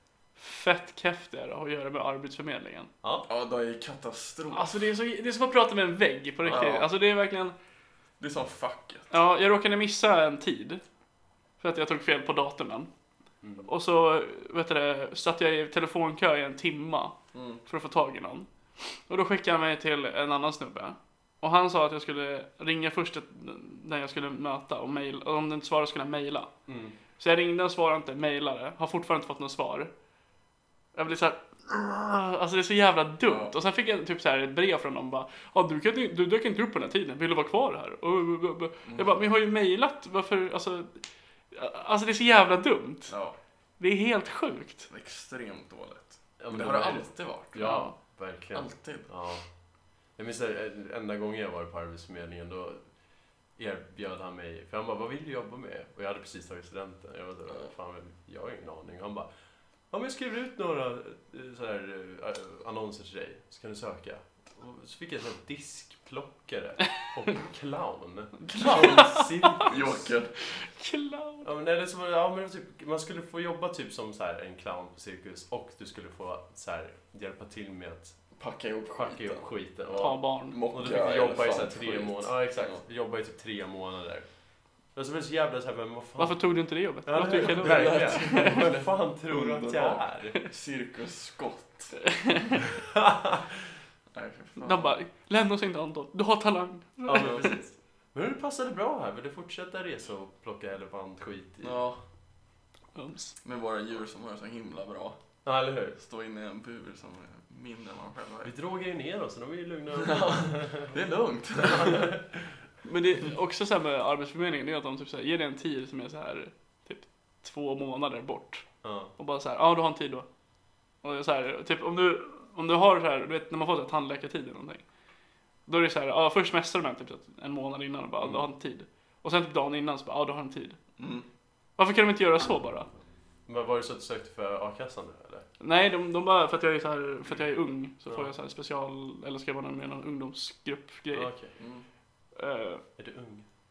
fett keft det är att ha att göra med Arbetsförmedlingen. Ja, det är ju katastrof. Alltså det är, så, det är som att prata med en vägg på riktigt. Ja. Alltså det är verkligen, Det är som facket. ja, jag råkade missa en tid. För att jag tog fel på datumen. Mm. Och så vet du, det, satt jag i telefonkö i en timma Mm. för att få tag i någon. Och då skickade han mig till en annan snubbe. Och han sa att jag skulle ringa först ett- den jag skulle möta och mejla. Och om den inte svarade skulle jag mejla. Mm. Så jag ringde och svarade inte, mejlade. Har fortfarande inte fått något svar. Jag blir såhär... Alltså det är så jävla dumt. Ja. Och sen fick jag typ så här ett brev från dem bara. Ja, du, kan, du dök inte upp på den här tiden. Vill du vara kvar här? Och, och, och, och. Jag bara, men jag har ju mejlat. Varför? Alltså... Alltså det är så jävla dumt. Ja, Det är helt sjukt. det är extremt dåligt. Ja, Men men det de har det är- alltid varit. Ja, verkligen. Alltid. Ja. Jag minns det, enda gången jag var på Arbetsförmedlingen då erbjöd han mig, för han bara, vad vill du jobba med? Och jag hade precis tagit studenten. Jag var så, här, fan, jag har ingen aning. Han bara, ja men jag skriver ut några eh, så här, eh, annonser till dig, så kan du söka. Och så fick jag så här diskplockare och clown. Clowncirkus. Joker. Clown. Ja men, eller så var det, ja, men det var typ, man skulle få jobba typ som så här, en clown på cirkus och du skulle få så här, hjälpa till med att Packa ihop schacka ihop skiten. skiten. Ta Ja. barn. Och Mocka du fick jobba i så här, elefantskit. tre månader. Ja exakt, jobba i typ tre månader. Alltså det var så jävla såhär, men vad fan. Varför tog du inte det jobbet? Ja, Varför det gick jag är då? verkligen. Vad fan tror du att jag Underbart. är? Cirkusskott. Nej, för fan. De bara, lämna oss inte Anton. Du har talang. Ja men precis. Men du passade bra här, vill du fortsätta resa och plocka elefantskit i? Ja, Mums. med våra djur som har det så himla bra. Ja eller hur? Stå inne i en bur som är mindre än man själv Vi är. drogar ju ner oss, så de är ju lugna. Det är lugnt. Men det är också så här med Arbetsförmedlingen, det är att de typ så här, ger dig en tid som är så här typ två månader bort. Ja. Och bara så här, ja du har en tid då. Och det är så här, typ om du, om du har så här, du vet när man får så här tandläkartid eller någonting. Då är det så här, ja först messar de en typ så att en månad innan och bara, ja, du har en tid. Och sen typ dagen innan så bara, ja du har en tid. Mm. Varför kan de inte göra så bara? Men var det så att du sökte för a-kassan nu eller? Nej, de, de bara, för att jag är så här, för att jag är ung så Ja. får jag så här special, eller ska jag vara med i någon ungdomsgrupp Ja, grej. Okej. Mm. Eh, Är du ung?